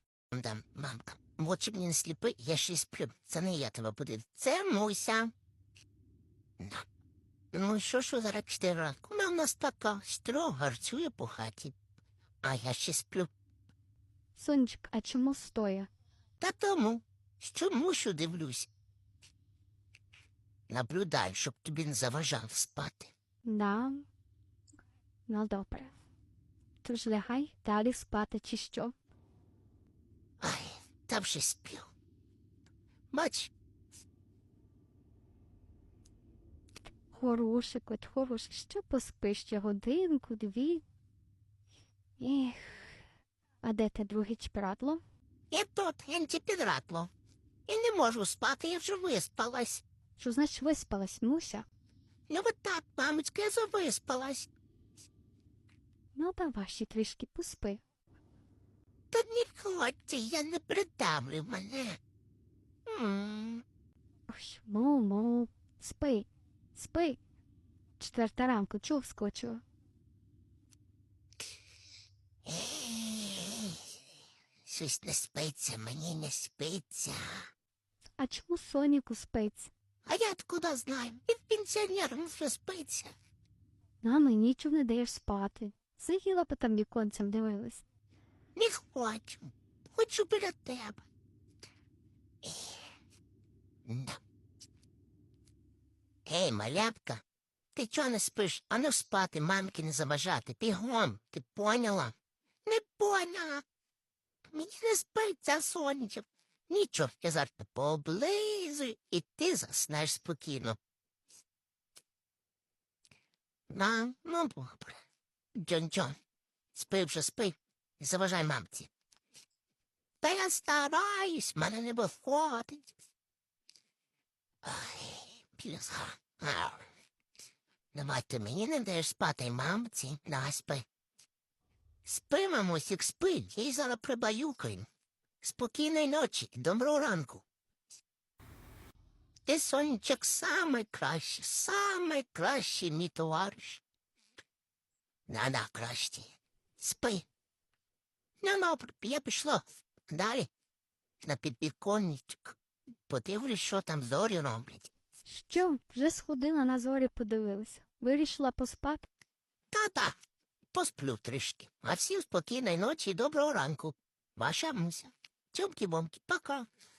Да, мамка, очі мені не сліпи, я ще й сплю. Це не я тебе будив. Це Муся. Да. Ну, що ж зараз чотири ранку? Вона в нас така, строго гарцює по хаті. А я ще сплю. Сонечок, а чому стоя? Та тому, що мушу дивлюсь. Наблюдай, щоб тобі не заважав спати. Да. Ну, добре. Тож лягай далі спати чи що? Ай, там ще сплю. Бач, Хороший кот, хороший, що поспиш ще годинку, дві. Ех. А де те друге чпратло? я тут, антипідратло. І не можу спати, я вже виспалась. Що значить виспалась, Муся? Ну от так, мамочка, я зависпалась. Ну, давай ще трішки поспи. Та не ходьте, я не придавлю мене. М, Ой, му, му, спи, спи. Четверта ранку, чув скочила. ей, Щось не спиться, мені не спиться. А чому Соніку спиться? А я откуда знаю? Він пенсіонером вже спиться. На мені нічого не даєш спати. Сиділа по там віконцем дивилась. Не хочу. Хочу біля тебе. Е, Ей, малятка, ти чого не спиш? А ну спати, мамки не заважати. Бігом, ти поняла? Не поняла. Мені не спиться, сонечок. Нічого, я зараз пооблизую, і ти заснеш спокійно. На, ну добре. Джон-Джон, спи вже спи. Не заважай мамці. Та я стараюсь, мене не виходить. Ай, плюска. Ау. Давай ти мені не даєш спати мамці, давай спи. Спи, мамусік, спи, я й зараз прибаюкаю. Спокійної ночі, доброго ранку. Ти, сонечок, самий кращий, самий кращий мій товариш. Да-да, кращий. Спи. Ну, добре, я пішла. Далі. На підвіконничок. Подивлюсь, що там зорі роблять. Що, вже сходила на зорі подивилася. Вирішила поспати. Та-та, посплю трішки. А всім спокійної ночі і доброго ранку. Ваша муся. Цьомки-бомки, пока.